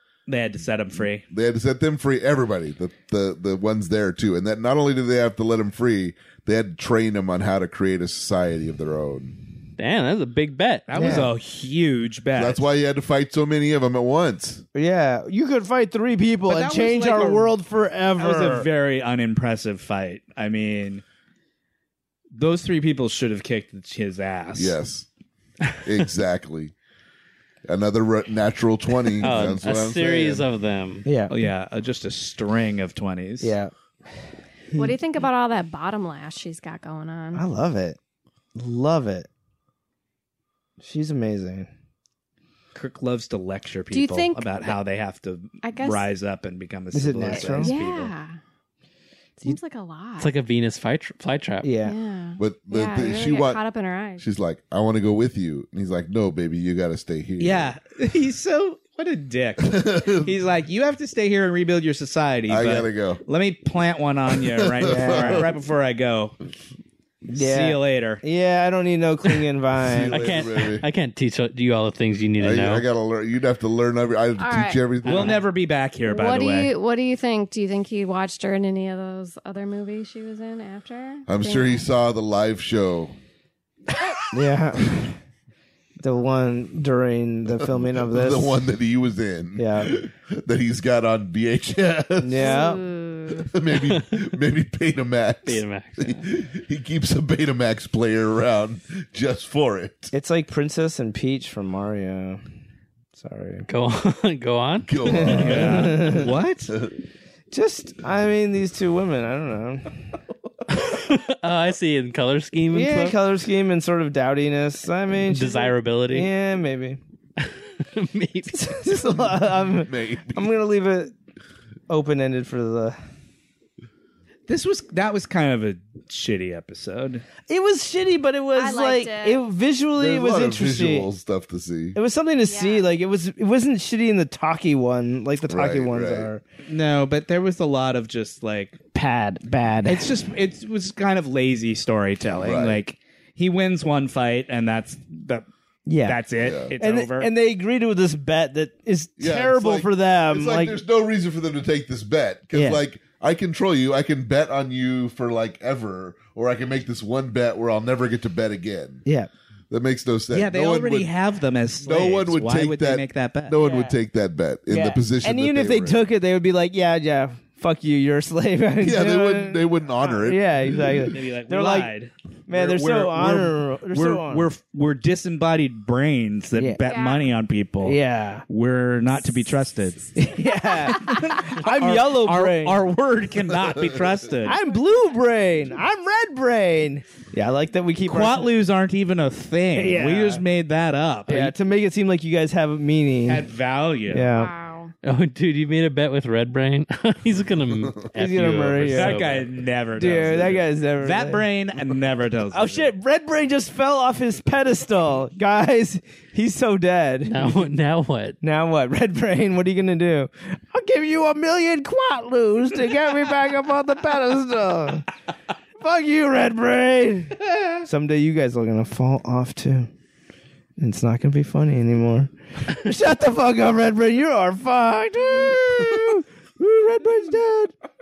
They had to set him free. they had to set them free. Everybody, the the the ones there too, and that not only did they have to let him free, they had to train him on how to create a society of their own. Damn, that's a big bet. That was a huge bet. That's why he had to fight so many of them at once. Yeah, you could fight three people But that and was change like our a- world That forever. was a very unimpressive fight. I mean, those three people should have kicked his ass. Yes, exactly. Another r- natural twenty. Oh, That's a what I'm series saying. of them. yeah, Oh, yeah. uh, just a string of 20s. yeah. What do you think about all that bottom lash she's got going I on? love it, love it. She's amazing. Kirk loves to lecture people Do you think about how they have to I guess- rise up and become a Is it civilized natural? people. Yeah. Seems like a lot. It's like a Venus fly, tra- fly trap. Yeah, yeah. But the, yeah, the- you really she get wa- caught up in her eyes. She's like, I want to go with you, and he's like, No, baby, you got to stay here. Yeah. He's so, what a dick. He's like, you have to stay here and rebuild your society. I but gotta go. Let me plant one on you right, before, right before I go. yeah, See you later. yeah. I don't need no clinging vine. I can't. Really? I can't teach you all the things you need to Oh, I, know. I gotta learn. You'd have to learn every. I have to All teach right. you everything. We'll never be back here, by what the do way. you What do you think? Do you think he watched her in any of those other movies she was in after? I'm sure he saw the live show. yeah, the one during the filming of this. The one that he was in. Yeah. that he's got on VHS. Yeah, Mm. Ooh. maybe maybe Betamax. Betamax. he keeps a Betamax player around just for it. it's like Princess and Peach from Mario. Sorry. Go on. Go on. Go on. what? Just, I mean, these two women. I don't know. Oh, I see. In color scheme and Yeah, stuff. color scheme and sort of dowdiness. I mean, she's- Desirability. Yeah, maybe. Maybe. Just a lot- I'm, Maybe. I'm gonna leave it open ended for the. This was that was kind of a shitty episode. It was shitty, but it I was like liked it, it. visually There's it a was lot Of interesting. visual stuff to see. It was something to see. Like it was, it wasn't shitty in the talkie one, like the talkie Right, ones right. are. No, but there was a lot of just like Pad, bad. it's just it was kind of lazy storytelling. Right. Like he wins one fight and that's that Yeah, that's it. Yeah. It's and they- over. and they agreed to this bet that is Yeah, it's terrible like- for them. It's like, Like, there's no reason for them to take this bet because Yeah. like I control you. I can bet on you for like ever, or I can make this one bet where I'll never get to bet again. yeah, That makes no sense. yeah, they no one already would- have them as No slaves. one would Why take would that. they make that bet? No one would take that bet in yeah. the position. And that even if they were in. took it, they would be like, yeah, yeah, fuck you, you're a slave. yeah, they wouldn't. They wouldn't honor it. Oh, Yeah, exactly. Maybe like They're we like, lied. Man, We're- they're so we're- honorable. They're We're so honorable. we're we're disembodied brains that Yeah. bet Yeah. money on people. Yeah. We're not to be trusted. Yeah. I'm yellow our, brain. our word cannot be trusted. I'm blue brain. I'm red brain. Yeah, I like that we keep our- Quatloos aren't even a thing. Yeah. We just made that up. yeah, to make it seem like you guys have a meaning. At value. yeah. Wow. Oh, dude, you made a bet with Red Brain. He's gonna. F He's you gonna over murder you. so That guy bad. never tells Dude, the that truth. guy's never That brain never tells. Oh the shit, Red Brain just fell off his pedestal. Guys, he's so dead. Now, what- now what? Now what? Red Brain, what are you gonna do? I'll give you a million Quatloos to get me back up on the pedestal. Fuck you, Red Brain. Someday you guys are gonna fall off too. And it's not gonna be funny anymore. Shut the fuck up, Red Brain. You are fucked. Ooh. Ooh, Red Brain's dead.